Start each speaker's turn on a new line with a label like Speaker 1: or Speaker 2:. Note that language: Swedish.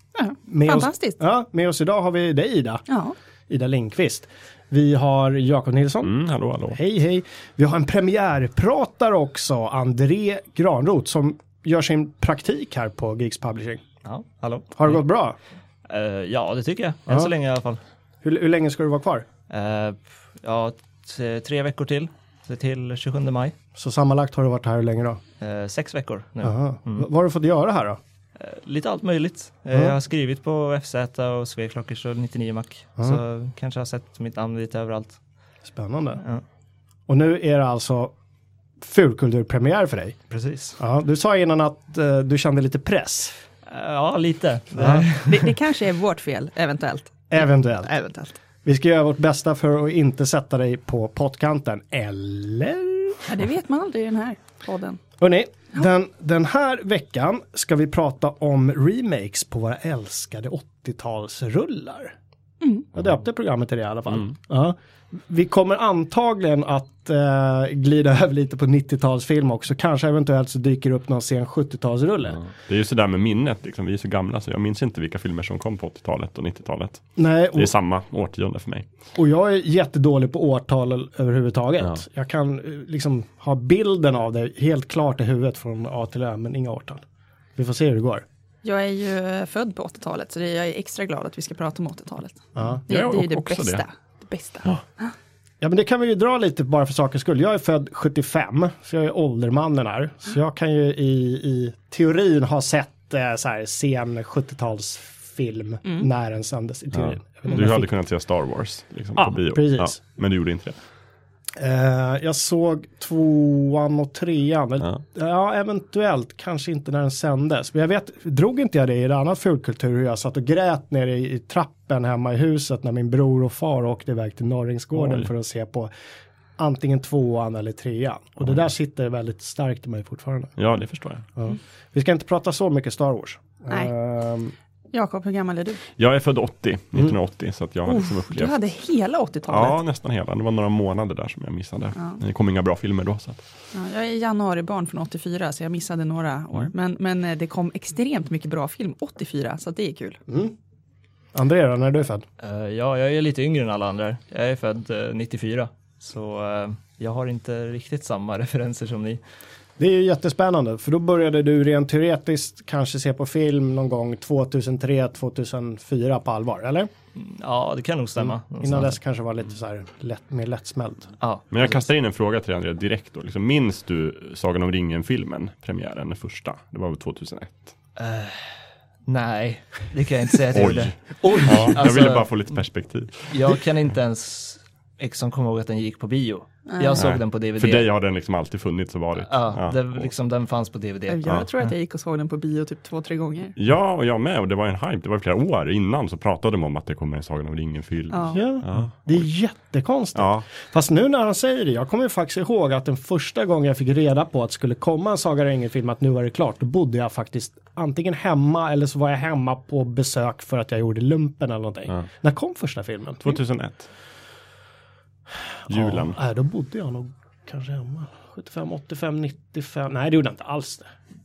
Speaker 1: Ja,
Speaker 2: Med
Speaker 1: fantastiskt.
Speaker 2: Oss, ja, med oss idag har vi dig Ida,
Speaker 1: Ja.
Speaker 2: Ida Lindqvist. Vi har Jakob Nilsson.
Speaker 3: Mm, hallå, hallå.
Speaker 2: Hej, hej. Vi har en premiärpratare också, André Granroth, som gör sin praktik här på Geeks Publishing.
Speaker 4: Ja, hallå.
Speaker 2: Har det gått
Speaker 3: Mm.
Speaker 2: bra?
Speaker 4: Eh, ja, det tycker jag. Än
Speaker 2: Ja.
Speaker 4: så länge i alla fall.
Speaker 2: Hur, hur länge ska du vara kvar?
Speaker 4: Eh, pff, ja, t- tre veckor till. Så Till 27 maj.
Speaker 2: Så sammanlagt har du varit här hur länge då?
Speaker 4: Eh, sex veckor nu.
Speaker 2: Aha.
Speaker 3: Mm.
Speaker 2: Vad har du fått göra här då?
Speaker 4: Eh, lite allt möjligt. Eh,
Speaker 2: Ja.
Speaker 4: Jag har skrivit på FZ och Sveklockers och 99 Mac. Så kanske har sett mitt namn lite överallt.
Speaker 2: Spännande.
Speaker 4: Ja.
Speaker 2: Och nu är det alltså fulkulturpremiär för dig.
Speaker 4: Precis.
Speaker 2: Ja, du sa innan att eh, du kände lite press.
Speaker 4: Eh, ja, lite.
Speaker 2: Ja.
Speaker 1: Det, det kanske är vårt fel, eventuellt.
Speaker 2: Eventuellt.
Speaker 1: eventuellt.
Speaker 2: Vi ska göra vårt bästa för att inte sätta dig på pottkanten. Eller?
Speaker 1: Ja, det vet man aldrig i den här podden.
Speaker 2: Hörrni, den, den här veckan ska vi prata om remakes på våra älskade 80-talsrullar. Jag döpte programmet till det i alla fall.
Speaker 3: Mm.
Speaker 2: Ja. Vi kommer antagligen att eh, glida över lite på 90-talsfilm också. Kanske eventuellt så dyker det upp någon sen 70-talsrulle.
Speaker 3: Det är ju sådär med minnet, liksom. vi är så gamla så jag minns inte vilka filmer som kom på 80-talet och 90-talet.
Speaker 2: Nej, och,
Speaker 3: Det är samma årtionde för mig.
Speaker 2: och jag är jättedålig på årtal överhuvudtaget.
Speaker 3: Ja.
Speaker 2: Jag kan eh, liksom ha bilden av det helt klart i huvudet från A till Ö, men inga årtal. Vi får se hur det går.
Speaker 1: Jag är ju eh, född på 80-talet, så det jag är extra glad att vi ska prata om 80-talet.
Speaker 2: Ja.
Speaker 1: Det,
Speaker 3: Jag
Speaker 1: det är ju
Speaker 3: är
Speaker 1: det
Speaker 3: också
Speaker 1: bästa.
Speaker 3: det.
Speaker 1: Det. bästa. Ja.
Speaker 2: Ja men det kan vi ju dra lite bara för sakens skull. Jag är född 75, så jag är åldermannen här. Så jag kan ju i, i teorin ha sett eh, så här sen 70-talsfilm när den sändes i teorin. Jag vet inte om
Speaker 3: Du
Speaker 2: jag
Speaker 3: hade
Speaker 2: fick-
Speaker 3: kunnat se Star Wars liksom,
Speaker 2: Ja,
Speaker 3: på bio.
Speaker 2: precis.
Speaker 3: men du gjorde inte det.
Speaker 2: Eh, jag såg tvåan och trean. Men, ja.
Speaker 3: Ja.
Speaker 2: eventuellt. Kanske inte när den sändes. Men jag vet, drog inte jag det i en annan fulkultur hur jag satt och grät nere i, i trappen hemma i huset när min bror och far åkte iväg till Norringsgården
Speaker 3: Oj.
Speaker 2: för att se på antingen tvåan eller trean. Och det där sitter väldigt starkt i mig fortfarande.
Speaker 3: Ja, det förstår jag.
Speaker 2: Ja. Vi ska inte prata så mycket Star Wars.
Speaker 1: Nej.
Speaker 2: Ehm,
Speaker 1: Jakob, hur gammal är du?
Speaker 3: Jag är född 80,
Speaker 2: Mm.
Speaker 3: 1980, så att jag har
Speaker 2: Oh,
Speaker 3: liksom
Speaker 1: Du
Speaker 3: upplevt
Speaker 1: hade hela 80-talet.
Speaker 3: Ja, nästan hela. Det var några månader där som jag missade. Det kom inga bra filmer då. Så att.
Speaker 1: Ja, jag är januaribarn från 84, så jag missade några
Speaker 2: Mm.
Speaker 1: år. Men, men eh, det kom extremt mycket bra film 84, så att det är kul.
Speaker 2: mm. André då, när är du född?
Speaker 4: Eh, ja, jag är lite yngre än alla andra. Jag är född eh, 94. Så eh, jag har inte riktigt samma referenser som ni.
Speaker 2: Det är ju jättespännande, för då började du rent teoretiskt kanske se på film någon gång 2003-2004 på allvar, eller?
Speaker 4: Ja, det kan nog stämma.
Speaker 2: Mm. Innan dess kanske var lite så här lätt, mer lättsmält.
Speaker 4: Ja,
Speaker 3: Men jag kastar in en fråga till dig André direkt. Då. Liksom, minns du Sagan om ringen-filmen, premiären, den första? Det var väl 2001?
Speaker 4: Nej, det kan jag inte säga att jag gjorde.
Speaker 3: Oj! Ja, jag
Speaker 4: Alltså-
Speaker 3: ville bara få lite perspektiv.
Speaker 4: Jag kan inte ens liksom komma ihåg att den gick på bio. Jag såg
Speaker 3: Nej.
Speaker 4: den på DVD.
Speaker 3: För dig har den liksom alltid funnits och varit.
Speaker 4: Ja,
Speaker 3: Ja,
Speaker 4: Den,
Speaker 3: och-
Speaker 4: liksom, den fanns på DVD.
Speaker 1: Jag tror att jag gick och såg den på bio typ två, tre gånger.
Speaker 3: Ja, och jag med. Och det var en hype. Det var flera år innan så pratade de om att det kommer en Sagan om ringen-film.
Speaker 1: Ja.
Speaker 2: Ja, det är jättekonstigt.
Speaker 3: Ja.
Speaker 2: Fast nu när han säger det, jag kommer ju faktiskt ihåg att den första gången jag fick reda på att det skulle komma en Sagan om ringen-film, att nu var det klart, då bodde jag faktiskt antingen hemma eller så var jag hemma på besök för att jag gjorde lumpen eller någonting. När kom första filmen?
Speaker 3: 2001. Julen.
Speaker 2: Ja, nej, då bodde jag nog kanske hemma. 75, 85, 95. Nej, det gjorde jag inte alls det.